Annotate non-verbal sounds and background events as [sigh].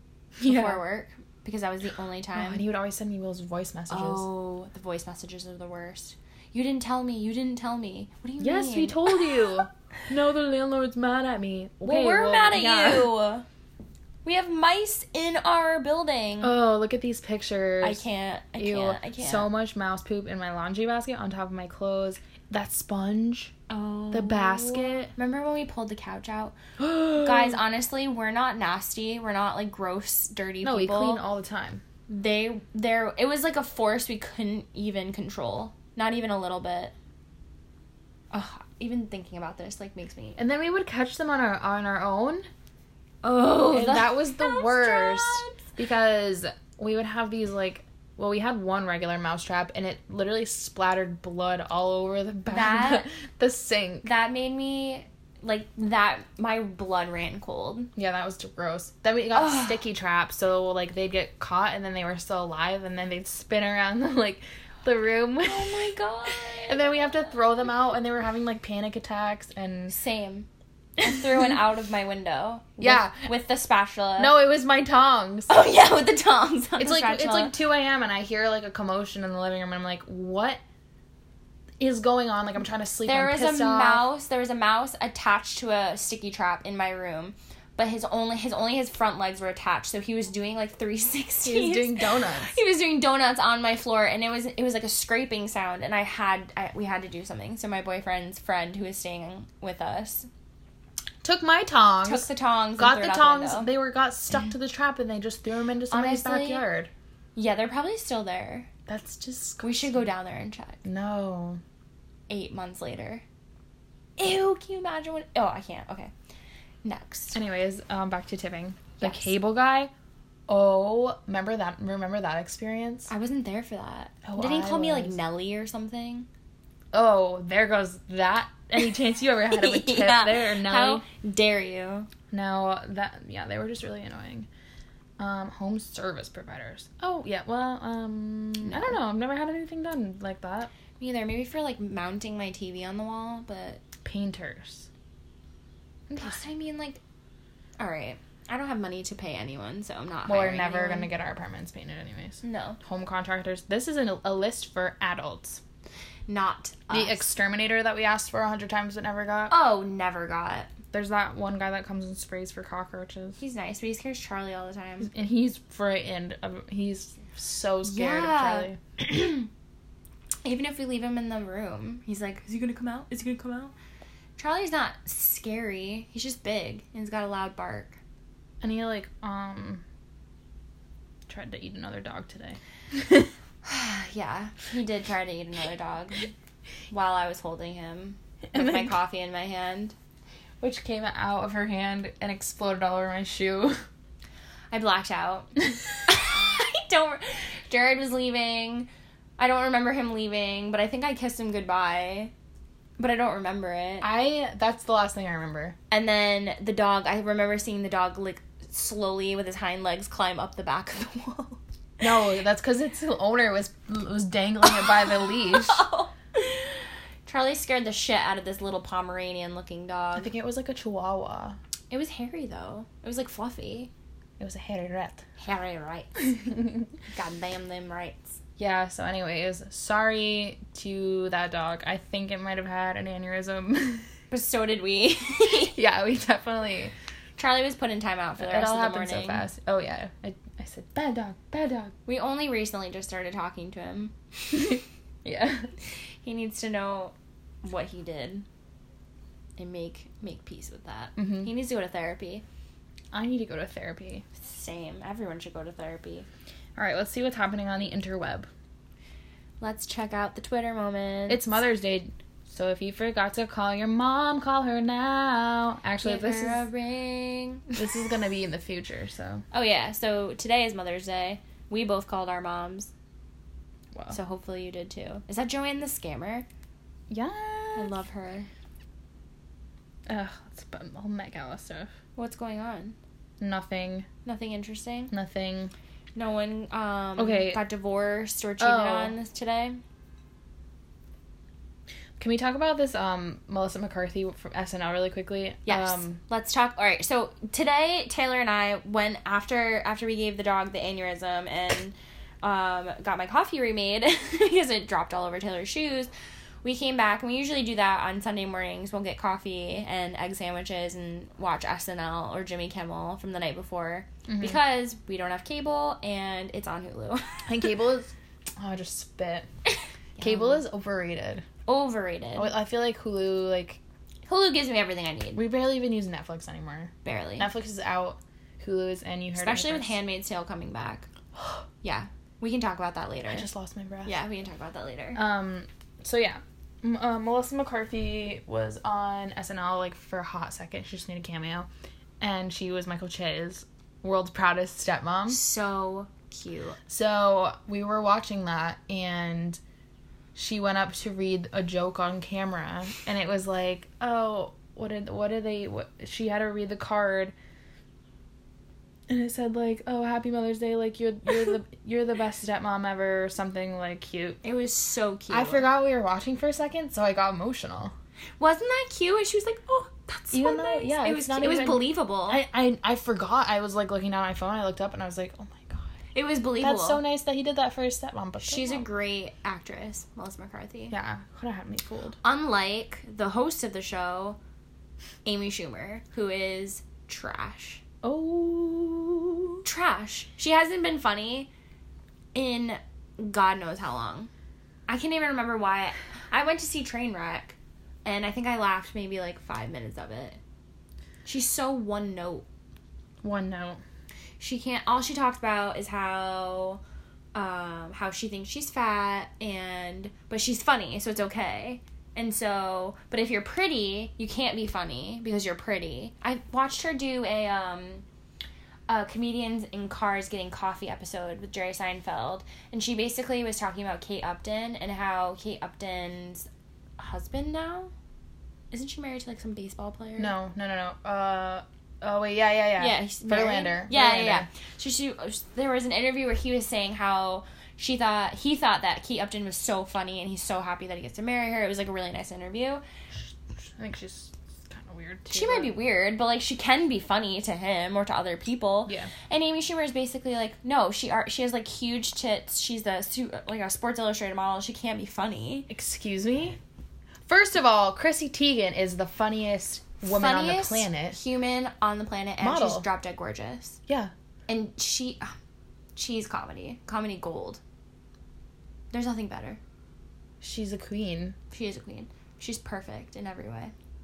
yeah before work because that was the only Oh, time. and he would always send me Will's voice messages. Oh, the voice messages are the worst. You didn't tell me. You didn't tell me. What do you mean? Yes, we [laughs] told you. no, the landlord's mad at me. well, Okay, we're mad at yeah. you. We have mice in our building. [laughs] Oh, look at these pictures. I can't. I Ew, can't. I can't. So much mouse poop in my laundry basket on top of my clothes. That sponge, oh. the basket. [gasps] Mm. Remember when we pulled the couch out? Guys, Guys, honestly, we're not nasty. We're not like gross, dirty no, we people. clean all the time. they there it was like a force we couldn't even control. Not even a little bit. Ugh, even thinking about this like makes me And then we would catch them on our on our own, Oh, and that was the worst because we would have these like well, we had one regular mousetrap, and it literally splattered blood all over the back That- [laughs] the, the sink. That made me like that. My blood ran cold. Yeah, that was gross. Then we got Ugh. sticky traps, so like they'd get caught, and then they were still alive, and then they'd spin around the, [laughs] like the room. Oh my god! [laughs] And then we have to throw them out, and they were having like panic attacks, and Same. I threw one out of my window. with- Yeah. with, the spatula. no, it was my tongs. [laughs] Oh yeah, with the tongs. It's like it's like 2 a.m. and I hear like a commotion in the living room and I'm like, what is going on? Like I'm trying to sleep. there I'm was a pissed off. mouse. There was a mouse attached to a sticky trap in my room, but his only his only his front legs were attached, so he was doing like three sixty. He was doing [laughs] donuts. he was doing donuts on my floor and it was it was like a scraping sound and i had I, we had to do something so my boyfriend's friend who was staying with us Took my tongs. took the tongs and got threw the it out tongs. window. they were got stuck to the trap and they just threw them into somebody's Honestly- backyard. yeah they're probably still there That's just we should go down there and check no. eight months later ew can you imagine what oh i can't okay next Anyways, um, back to tipping. The Yes. cable guy. Oh, remember that? Remember that experience? i wasn't there for that Oh, did he I call me like was. nelly or something Oh, there goes that. Any chance you ever [laughs] had of a tip Yeah. there, Nelly? how dare you No, that yeah, they were just really annoying. Um, home service providers. Oh yeah, well, um, I don't know. I've never had anything done like that. me either maybe for like mounting my tv on the wall but Painters. I mean, like, all right. I don't have money to pay anyone, so I'm not. Well, we're hiring never anyone. gonna get our apartments painted anyways. No, Home contractors. This is an, a list for adults. not us. The exterminator that we asked for a hundred times but never got. oh, never got. There's that one guy that comes and sprays for cockroaches, He's nice, but he scares Charlie all the time. and he's frightened. Of, he's so scared Yeah. of Charlie. Even if we leave him in the room, he's like, "Is he gonna come out? Is he gonna come out?" Charlie's not scary. He's just big and he's got a loud bark. [sighs] And he like um tried to eat another dog today. yeah, he did try to eat another [laughs] dog while I was holding him with my coffee in my hand. which came out of her hand and exploded all over my shoe. I blacked out. [laughs] I don't. Jared was leaving. I don't remember him leaving, but I think I kissed him goodbye. but I don't remember it. I that's the last thing I remember. And then the dog, I remember seeing the dog like slowly with his hind legs climb up the back of the wall. No, that's because its owner was was dangling it by [laughs] the leash. Charlie scared the shit out of this little Pomeranian looking I dog. think it was like a Chihuahua. It was hairy though. It was like fluffy. It was a hairy rat. Hairy rights. Goddamn them rights. yeah. So, anyways, sorry to that dog. I think it might have had an aneurysm. [laughs] But so did we. yeah, we definitely. Charlie was put in timeout for the It rest all of the happened morning. so fast. Oh yeah. I I said bad dog, bad dog. We only recently just started talking to [laughs] him. Yeah. He needs to know what he did and make make peace with that. Mhm. He needs to go to therapy. [laughs] I need to go to therapy. Same. Everyone should go to therapy. All right, let's see what's happening on the interweb. Let's check out the Twitter moment. It's Mother's Day, so if you forgot to call your mom, call her now. Actually, Give this her is a ring. this is gonna be in the future, so [laughs] Oh yeah. So today is Mother's Day. We both called our moms, well. so hopefully you did too. Is that Joanne the scammer? yeah, I love her. Ugh, it's bum- all Met Gala stuff. What's going on? Nothing, Nothing interesting. nothing. No one um Okay. got divorced or cheated Oh. on today. Can we talk about this um Melissa McCarthy from SNL really quickly? Yes. Um, Let's talk. All right. So today, Taylor and I went after after we gave the dog the aneurysm and um, got my coffee remade [laughs] because it dropped all over Taylor's shoes. We came back and we usually do that on Sunday mornings. We'll get coffee and egg sandwiches and watch SNL or Jimmy Kimmel from the night before Mm-hmm. mhm. because we don't have cable and it's on Hulu. [laughs] and cable is. Oh, I just spit. Cable is overrated. overrated. Oh, I feel like Hulu, like Hulu gives me everything I need, we barely even use Netflix anymore. barely. Netflix is out. Hulu is in. You heard it Especially with first. Handmaid's Tale coming back. Yeah. We can talk about that later. [gasps] I just lost my breath. Yeah, we can talk about that later. Um. So yeah, M- uh, Melissa McCarthy was on SNL like for a hot second. She just made a cameo, and she was Michael Che's world's proudest stepmom. so cute. So we were watching that, and she went up to read a joke on camera, and it was like, oh, what did what did they? What she had to read the card. And it said like, "Oh, Happy Mother's Day! Like you're you're [laughs] the you're the best stepmom ever," or something like cute. It was so cute. I forgot we were watching for a second, so I got emotional. Wasn't that cute? And she was like, "Oh, that's so Even though- nice." yeah, it it's was. not it was even- believable. I, I I forgot. I was like looking down at my phone. I looked up and I was like, oh my god, it was believable. that's so nice that he did that for his stepmom. But She's a stepmom- great actress, Melissa McCarthy. yeah. Could have had me fooled. Unlike the host of the show, Amy Schumer, who is trash. Oh. Trash. She hasn't been funny in God knows how long. I can't even remember why. I went to see Trainwreck, and I think I laughed maybe like five minutes of it. She's so one note. One note. she can't all she talks about is how um how she thinks she's fat and but she's funny so it's okay and so but if you're pretty you can't be funny because you're pretty i watched her do a um a comedians in cars getting coffee episode with jerry seinfeld and she basically was talking about kate upton and how kate upton's husband now isn't she married to like some baseball player No, no, no, no. Uh. Oh wait, yeah, yeah, yeah. yeah, he's Verlander. married. Yeah, yeah, Verlander. yeah. So she, there was an interview where he was saying how she thought he thought that Kate Upton was so funny, and he's so happy that he gets to marry her. It was like a really nice interview. I think she's kind of weird. Too, She might be weird, but like she can be funny to him or to other people. Yeah. And Amy Schumer is basically like, no, she are she has like huge tits. She's a su- like a Sports Illustrated model. She can't be funny. Excuse me. First of all, Chrissy Teigen is the funniest woman on the Funniest planet. human on the planet, and she's Model. drop dead gorgeous. Yeah. And she, ugh, she's comedy, comedy gold. There's nothing better. She's a queen. She is a queen. She's perfect in every way.